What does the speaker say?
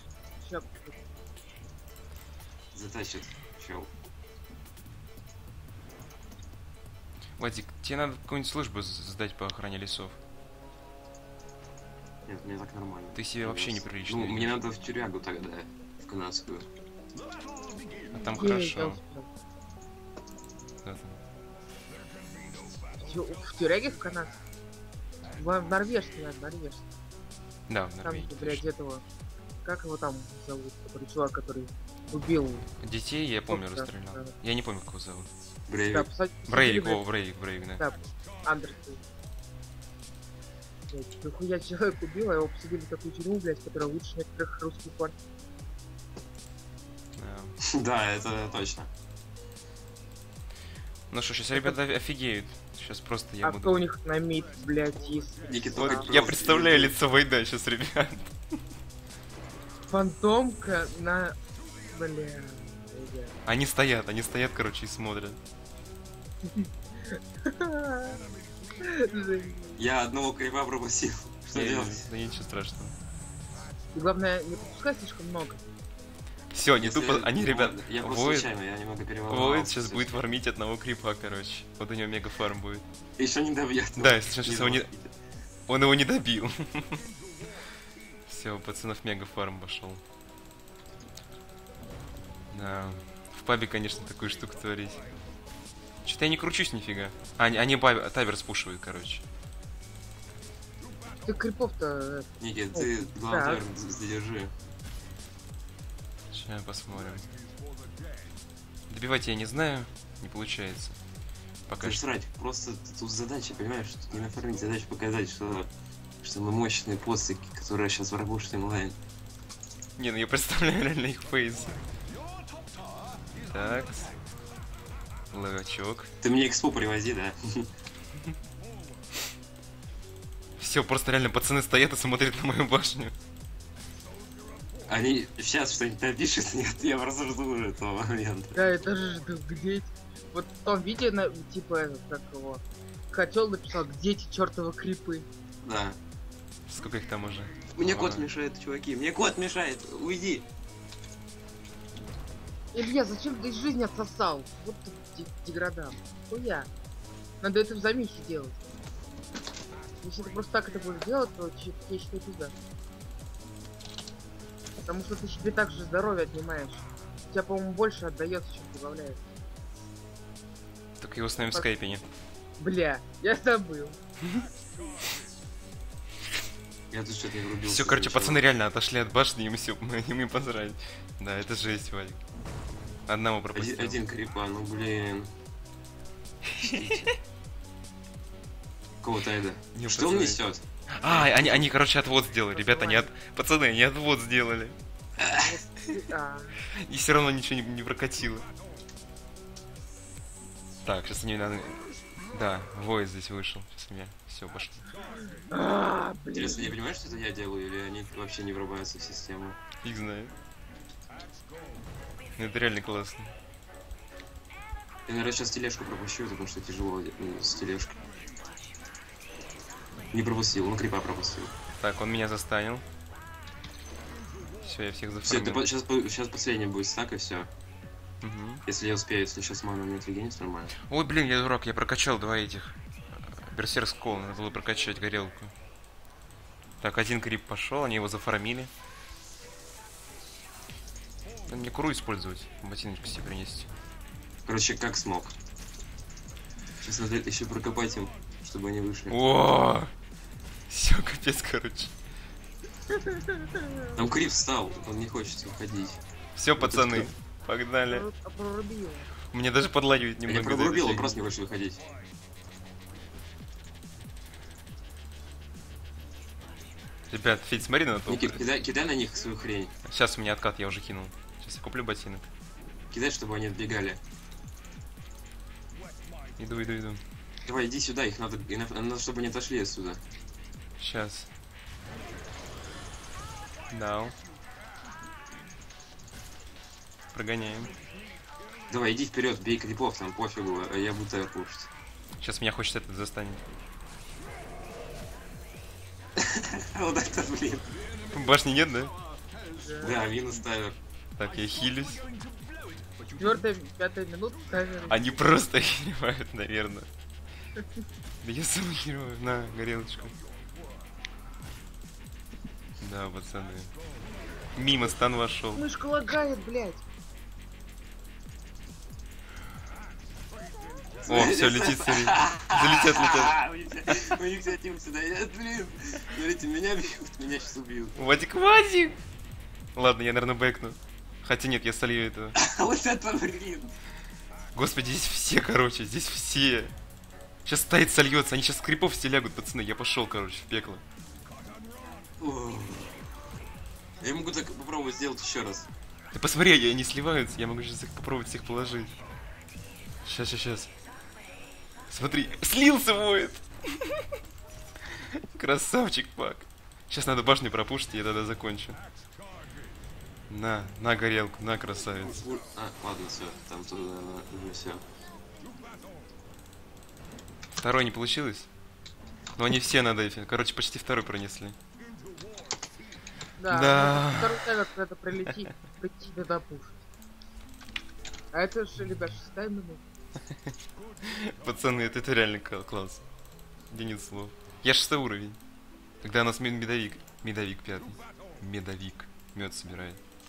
Затащит, чел. Вадик, тебе надо какую-нибудь службу сдать по охране лесов. Нет, мне так нормально. Ты себе вообще неприлично Ну, мне надо в тюрягу тогда, в канадскую. А там хорошо. Да, там. В тюряге в Канад? В, в Норвежске, надо, Норвежске. Да, в Там, Норвегии. где, блядь, этого... Как его там зовут? Который чувак, который убил... Детей я помню расстрелял. да. Я не помню, как его зовут. Да, Брейвик. Брейвик, о, Брейвик, Брейвик, да. Да, Андерсон. Блядь, нихуя человек убил, а его посадили в такую тюрьму, блядь, которая лучше некоторых русских пар. Да. Да, это точно. Ну что, сейчас ребята офигеют. Сейчас просто я а буду... кто у них на мид, блядь, есть? Вот ты я представляю лицо Вайда сейчас, ребят. Фантомка на... Бля... бля. Они стоят, они стоят, короче, и смотрят. Я одного крипа пропустил. Что делать? Да ничего страшного. И главное, не пропускай слишком много. Все, они Если- тупо, они, ребят, Я просто Войд. Войд сейчас будет фармить одного крипа, короче. Вот у него мега фарм будет. Еще не добьет. Да, если честно, сейчас его не-. Он его не добил. Все, пацанов мега фарм пошел. Да. В пабе, конечно, такую штуку творить. Что-то я не кручусь нифига. А, Они, они бай- тавер спушивают, короче. ты крипов-то... э, Никит, ты главный задержи. Сейчас посмотрим. Добивать я не знаю, не получается. Пока Ты что. срать, просто тут задача, понимаешь, тут не нафармить задача показать, что, что мы мощные посты, которые сейчас работают онлайн. Не, ну я представляю реально их фейс. Так. Логачок. Ты мне экспо привози, да? Все, просто реально пацаны стоят и смотрят на мою башню. Они сейчас что-нибудь напишут, нет, я просто жду этого момента. Да, это же жду, где Вот в том видео, на, типа, этот, как его... Котел написал, где эти чертовы крипы. Да. Сколько их там уже? Мне А. кот мешает, чуваки, мне кот мешает, уйди. Илья, зачем ты из жизни отсосал? Вот ты де- деградант. Хуя. Надо это в замехе делать. Если ты просто так это будешь делать, то че- тебе считай пизда. Потому что ты себе также здоровье отнимаешь. У тебя, по-моему, больше отдается, чем прибавляет. Только его с нами в скайпе не. Бля, я забыл. Я тут что-то не врубился. Все, короче, пацаны реально отошли от башни, им все, мы им им позрали. Да, это жесть, Валик. Одного пропустил. Один, один крипа, ну блин. Кого Тайда? Не Что он несет? А, они, они, короче, отвод сделали. Ребята, они от... Пацаны, они отвод сделали. И все равно ничего не, не прокатило. Так, сейчас мне надо... Да, Вой здесь вышел. Сейчас меня... Все, пошло. а. Интересно, не понимаешь, что это я делаю, или они вообще не врубаются в систему? Фиг знает. Ну это реально классно. Я, наверное, сейчас тележку пропущу, потому что тяжело э, с тележкой. Не пропустил, ну крипа пропустил. Так, он меня застанил. Все, я всех Все, зафармил. сейчас, сейчас последний будет стак и все. Мгм. Если я успею, если сейчас мана мне отрегенится нормально. Ой, блин, я дурак, я прокачал два этих. Берсерк Скол, надо было прокачать горелку. Так, один крип пошел, они его зафармили. Надо мне куру использовать, ботиночку себе принести. Короче, как смог. Сейчас надо еще прокопать им, чтобы они вышли. О, все, капец, короче. Там крип встал, он не хочет уходить. Все, Вот пацаны, это погнали. Прорубил. Мне даже подлагивает Я не немного. прорубил, да, он просто не хочет выходить. Ребят, Федь, смотри на то. Никит, кидай, кидай на них свою хрень. Сейчас у меня откат, я уже кинул. Сейчас я куплю ботинок. Кидай, чтобы они отбегали. Иду, иду, иду. Давай, иди сюда, их надо, и на- надо, чтобы они отошли отсюда. Сейчас. Дал. Прогоняем. Давай, иди вперед, бей крипов, там пофигу, а я буду пушить. Сейчас меня хочет этот застанет. Вот это, блин. Башни нет, да? Да. Да, минус тайр. Так, я хилюсь. Четвертая, пятая минута. Они просто хиливают, наверное. Да я сам херую. На, горелочку. Да, пацаны. Мимо стан вошел. Мышка лагает, блядь. О, все, летит, смотри. Залетят, летят. У них тим сюда идет, блин. Смотрите, меня бьют, меня сейчас убьют. Вадик, Вадик! Ладно, я, наверное, бэкну. Хотя нет, я солью этого. Вот это, блин. Господи, здесь все, короче, здесь все. Сейчас стоит сольется, они сейчас скрипов все лягут, пацаны. Я пошел, короче, в пекло. Я могу так попробовать сделать еще раз. Ты посмотри, они они сливаются, я могу сейчас их попробовать всех положить. Сейчас, сейчас, сейчас. Смотри, слился воет. Красавчик, Пак. Сейчас надо башню пропушить, и я тогда закончу. На, на горелку, на красавец. А, ладно, все, там туда уже все. Второй не получилось? Но они все на дефе. Короче, почти второй пронесли. Да. Да. ну, Второй таймер, когда прилети, прийти туда пушить. А это же, ребят, шестая минута. Пацаны, это, это реально кла- класс. Где нет слов. Я шестой уровень. Тогда у нас мед- медовик. Медовик пятый. Медовик. Мед собирает.